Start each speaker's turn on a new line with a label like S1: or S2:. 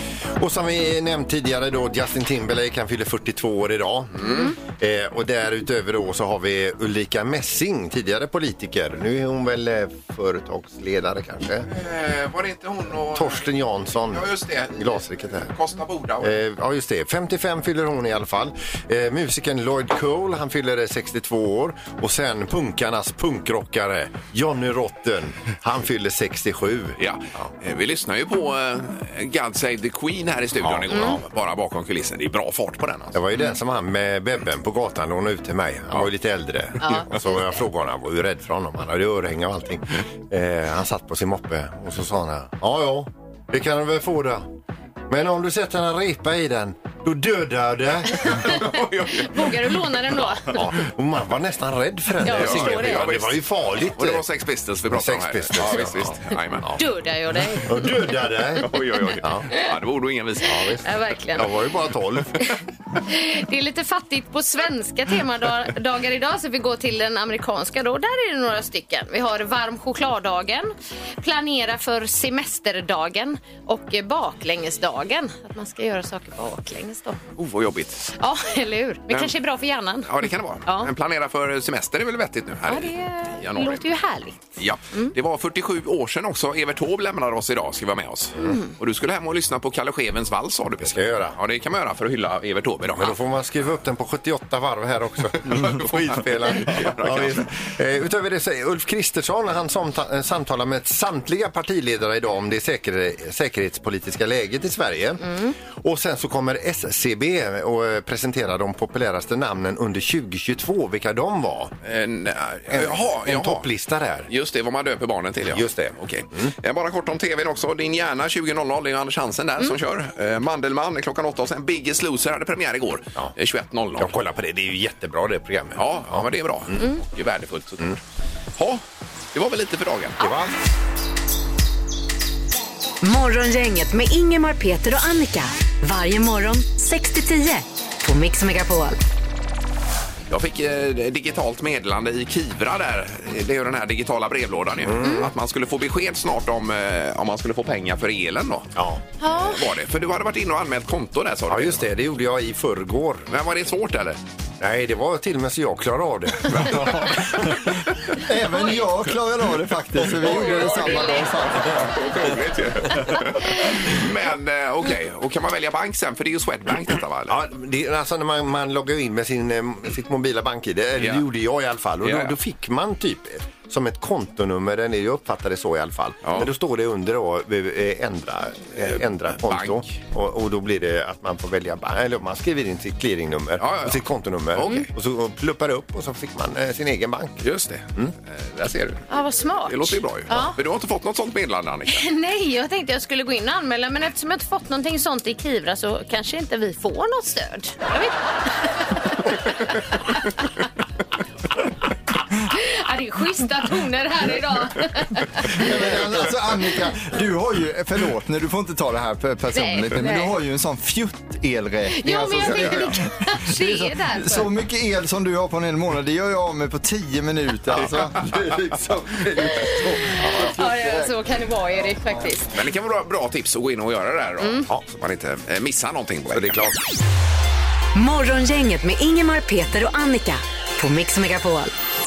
S1: Och som vi nämnt tidigare då Justin Timberlake han fyller 42 år idag.
S2: Mm.
S1: Eh, och därutöver då så har vi Ulrika Messing, tidigare politiker. Nu är hon väl eh, företagsledare kanske.
S2: Eh, var det inte hon och...
S1: Torsten Jansson.
S2: Ja, just det.
S1: Glasriket här.
S2: Kosta Boda. Och...
S1: Eh, Ja, just det. 55 fyller hon i alla fall. Eh, musikern Lloyd Cole, han fyller eh, 62 år. Och sen punkarnas punkrockare Johnny Rotten, han fyller 67.
S2: Ja. Eh, Vi lyssnar ju på eh, God Save the Queen här i studion
S1: Ja.
S2: igår. Bara bakom kulissen. Det är bra fart på den.
S1: Det
S2: Alltså.
S1: var ju den som han med Bebben på gatan lånade ut till mig. Han var ju lite äldre. Och så jag frågade honom, han var ju rädd för honom. Han hade ju örhängen och allting. Eh, han satt på sin moppe och så sa han här, ja ja, det kan du väl få det. Men om du sätter en repa i den, då dödar jag det.
S3: Vågar du låna den då?
S1: Ja, och man var nästan rädd för den.
S3: Ja, jag
S1: där singeln.
S3: förstår det.
S1: Ja, det var ju farligt.
S2: Och det var Sex Pistols vi pratade om här.
S1: Sex Pistols,
S2: Ja,
S1: ja.
S2: visst, visst. Jajamän.
S3: Dödar jag dig?
S1: Och dödade.
S2: Oj, oj, oj. Ja.
S1: Ja.
S2: det borde och ingen visa.
S3: Ja, verkligen.
S1: Jag var ju bara 12.
S3: Det är lite fattigt på svenska temadagar idag så vi går till den amerikanska då. Där är det några stycken. Vi har varm chokladdagen, planera för semesterdagen och eh, baklängesdagen. Att man ska göra saker baklänges då.
S2: Oh, vad jobbigt.
S3: Ja, eller hur? Men kanske är bra för hjärnan.
S2: Ja, det kan det vara.
S3: Ja.
S2: Men planera för semester är väl vettigt nu här
S3: Ja,
S2: i- i
S3: det
S2: januari.
S3: låter ju Mm. härligt.
S2: Ja, det var 47 år sedan också. Evert Taube lämnade oss idag, ska vara med oss.
S3: Mm.
S2: Och du skulle hem och lyssna på Kalle Schewens vals, sa du. Det
S1: ska jag göra.
S2: Ja, det kan man göra för att hylla Evert Taube idag.
S1: Men då får man skruva upp den på 78 varv här också. Skitspelaren.
S2: Ja,
S1: ja,
S2: visst.
S1: eh, utöver det säger Ulf Kristersson, han samta- eh, samtalar med samtliga partiledare idag om det säker- säkerhetspolitiska läget i Sverige.
S2: Mm.
S1: Och sen så kommer SCB och eh, presentera de populäraste namnen under 2022, vilka de var.
S2: En,
S1: En,
S2: Eh, jaha,
S1: en
S2: jaha.
S1: topplista där.
S2: Just det, vad man döper barnen till. Ja.
S1: Just det.
S2: Okej. Eh, Bara kort om tvn också. Din hjärna 20.00, det är ju Anders Hansen där
S1: Mm.
S2: som kör. Eh, Mandelmann klockan åtta och sen Biggest Loser hade premiär igår.
S1: Ja.
S2: Eh, 21.00.
S1: Jag kollar på det, det är ju jättebra det programmet. Mm.
S2: Ja, ja, men det är bra. Det är värdefullt såklart. Ja, det var väl lite för dagen.
S1: Det var
S4: Morgongänget med Ingemar, Peter och Annika. Varje morgon 6-10 på Mix Megapol.
S2: Jag fick eh, digitalt meddelande i Kivra där. Eh, Det är ju den här digitala brevlådan ju.
S1: Mm.
S2: Att man skulle få besked snart om, eh, om man skulle få pengar för elen då. Eh,
S1: Ja.
S3: Ja.
S2: Var det? För du hade varit inne och anmält konto där sa du.
S1: ja, just det. Det gjorde jag i förrgår.
S2: Men var det svårt eller?
S1: Nej, det var till och med så jag klarade av det.
S5: Även jag klarade av det faktiskt för vi gjorde det samma dag.
S2: Otroligt ju. Men eh, okej, och kan man välja bank sen? För det är ju Swedbank detta va? eller?
S1: Ja, det, alltså när man, man loggar in med sin, eh, sitt mobila bank-id, eller
S2: Ja.
S1: det gjorde jag i alla fall, och
S2: Ja,
S1: då,
S2: ja.
S1: då fick man typ som ett kontonummer. Den är ju uppfattad så i alla fall.
S2: Ja.
S1: Men då står det under då, eh, ändra, eh, ändra konto.
S2: bank.
S1: Och, och då blir det att man får välja bank. Eller man skriver in sitt clearingnummer,
S2: Ja, ja, ja.
S1: sitt kontonummer.
S2: Okej.
S1: Och så pluppar det upp och så fick man eh, sin egen bank.
S2: Just det. Eh, Där ser du.
S3: Ja, vad smart.
S2: Det låter ju bra ju.
S3: Ja.
S2: Men du har inte fått något sånt meddelande Annika?
S3: Nej, jag tänkte jag skulle gå in och anmäla men eftersom jag inte fått någonting sånt i Kivra så kanske inte vi får något stöd. Jag vet ja, Det är schyssta toner här idag.
S5: Men Alltså Annika, du har ju, förlåt nu du får inte ta det här pe- personligt,
S3: Nej,
S5: men du
S3: nej.
S5: har ju en sån fjutt-elräkning.
S3: Ja,
S5: alltså,
S3: men jag
S5: så-
S3: tänkte
S5: ja,
S3: det
S5: ja.
S3: kanske
S5: Det är
S3: är därför.
S5: så, så mycket el som du har på en hel månad, det gör jag av med på 10 minuter. Alltså. Det är liksom, det är så.
S3: Ja, ja, så kan det vara Erik faktiskt.
S2: Men det kan vara bra tips att gå in och göra det här då. Ja, så man inte eh, missar någonting. På det är klart.
S4: Morgongänget med Ingemar, Peter och Annika på Mix Megapol.